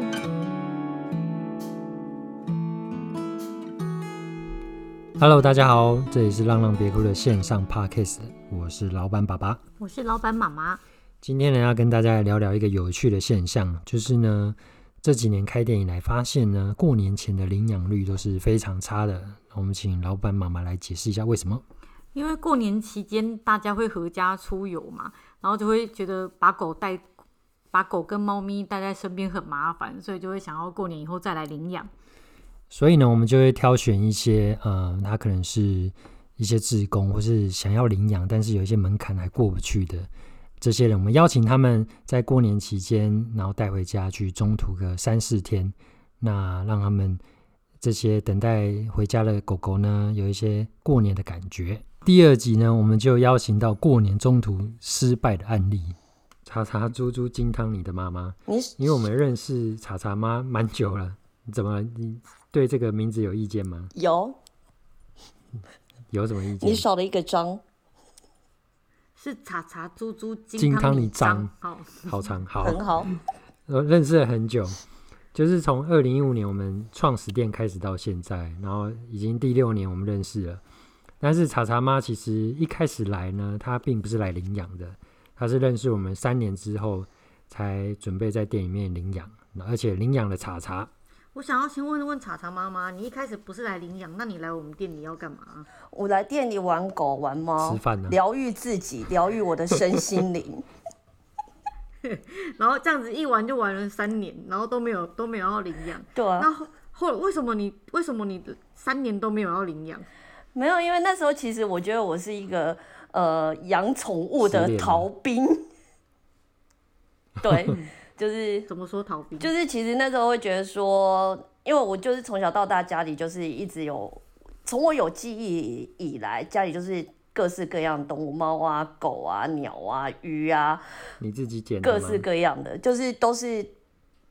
Hello，大家好，这里是浪浪别哭的线上 Podcast，我是老板爸爸。我是老板妈妈，今天呢，要跟大家来聊聊一个有趣的现象，就是呢，这几年开店以来，发现呢，过年前的领养率都是非常差的。我们请老板妈妈来解释一下为什么。因为过年期间大家会合家出游嘛，然后就会觉得把狗带，把狗跟猫咪带在身边很麻烦，所以就会想要过年以后再来领养。所以呢，我们就会挑选一些，呃，他可能是一些志工，或是想要领养，但是有一些门槛还过不去的这些人，我们邀请他们在过年期间，然后带回家去中途个三四天，那让他们这些等待回家的狗狗呢，有一些过年的感觉。第二集呢，我们就邀请到过年中途失败的案例，查查猪猪金汤你的妈妈。你因为我们认识查查妈蛮久了，你怎么了你对这个名字有意见吗？有有什么意你见？少了一个章，是查查猪猪金金汤汤里里脏脏，好，好长，好，很好。我认识了很久，就是从二零一五年我们创始店开始到现在，然后已经第六年我们认识了。但是查查妈其实一开始来呢，她并不是来领养的，她是认识我们三年之后才准备在店里面领养，而且领养了查查。我想要先问问查查妈妈，你一开始不是来领养，那你来我们店里要干嘛？我来店里玩狗玩猫，吃饭呢啊疗愈自己，疗愈我的身 心灵。然后这样子一玩就玩了三年，然后都没有都没有要领养。对啊那，后后来为什么你为什么你三年都没有要领养？没有，因为那时候其实我觉得我是一个呃养宠物失的恋了逃 兵，对，就是怎么说逃避？就是其实那时候会觉得说，因为我就是从小到大家里就是一直有，从我有记忆以来，家里就是各式各样的动物，猫啊、狗啊、鸟啊、鱼啊，你自己捡的各吗式各样的，就是都是